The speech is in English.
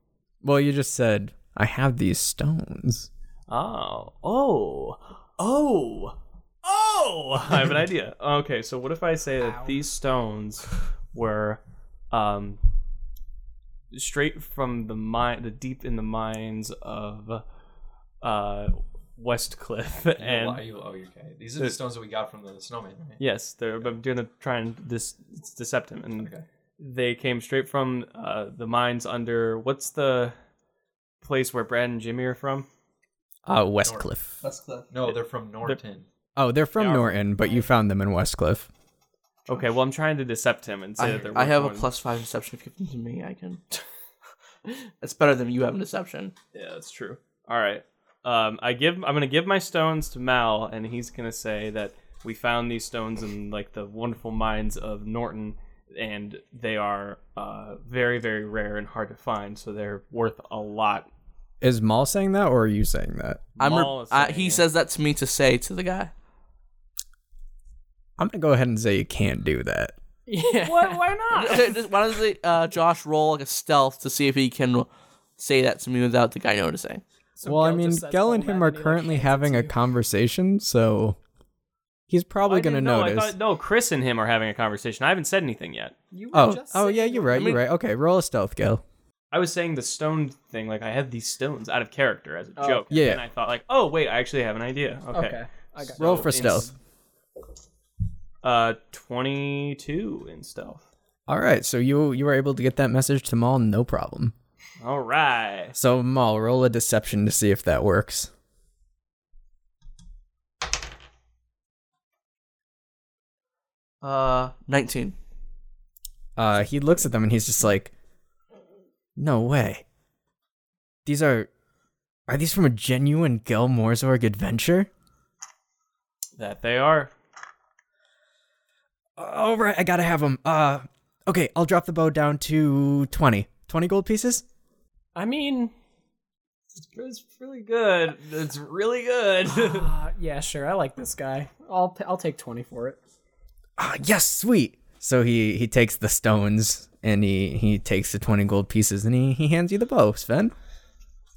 Well, you just said I have these stones. Oh. Oh. Oh. Oh. I have an idea. Okay, so what if I say that these stones were um straight from the mine the deep in the mines of uh Westcliff You li- and you- oh, you're okay. These are the stones that we got from the snowman. Right? yes, they're I'm doing the trying to dis- decept him and Okay. they came straight from uh the mines under what's the place where Brad and Jimmy are from? Uh, Westcliff. No, they're from Norton. Oh, they're from Yeah. Norton, but you found them in Westcliff. Okay, well I'm trying to decept him and say I, that they're I have a worth one. plus five deception. If you give them to me, I can. That's better than you having deception. Yeah, that's true. All right. Um, I give. I'm gonna give my stones to Mal, and he's gonna say that we found these stones in like the wonderful mines of Norton, and they are uh, very, very rare and hard to find, so they're worth a lot. Is Maul saying that, or are you saying that? I'm. Maul Re- is I, saying he it. says that to me to say to the guy. I'm gonna go ahead and say you can't do that. Yeah. Why not? Okay, just- why does it, uh, Josh roll like a stealth to see if he can say that to me without the guy noticing? So well, I Gil mean, just says, Gel "Oh, and him Matt," are and he, like, currently hands it having to a you. conversation, so he's probably gonna notice. I thought, no, Chris and him are having a conversation. I haven't said anything yet. You were oh, just oh yeah, saying you're right. I you're mean- right. Okay, roll a stealth, Gil. I was saying the stone thing, like I had these stones out of character as a joke. Yeah. And I thought, like, oh wait, I actually have an idea. that. Okay. Okay. I got. roll So for it's- stealth. Uh, twenty-two in stealth. All right, so you you were able to get that message to Maul, no problem. All right. So Maul, roll a deception to see if that works. Uh, 19. Uh, he looks at them and he's just like, "No way. These are are these from a genuine Gel Morzorg adventure?" That they are. Uh, All right, I gotta have them. Uh, okay, I'll drop the bow down to twenty. Twenty gold pieces. I mean, It's really good. It's really good. uh, yeah, sure. I like this guy. I'll I'll take twenty for it. Ah, yes, sweet. So he he takes the stones and he he takes the twenty gold pieces and he he hands you the bow, Sven.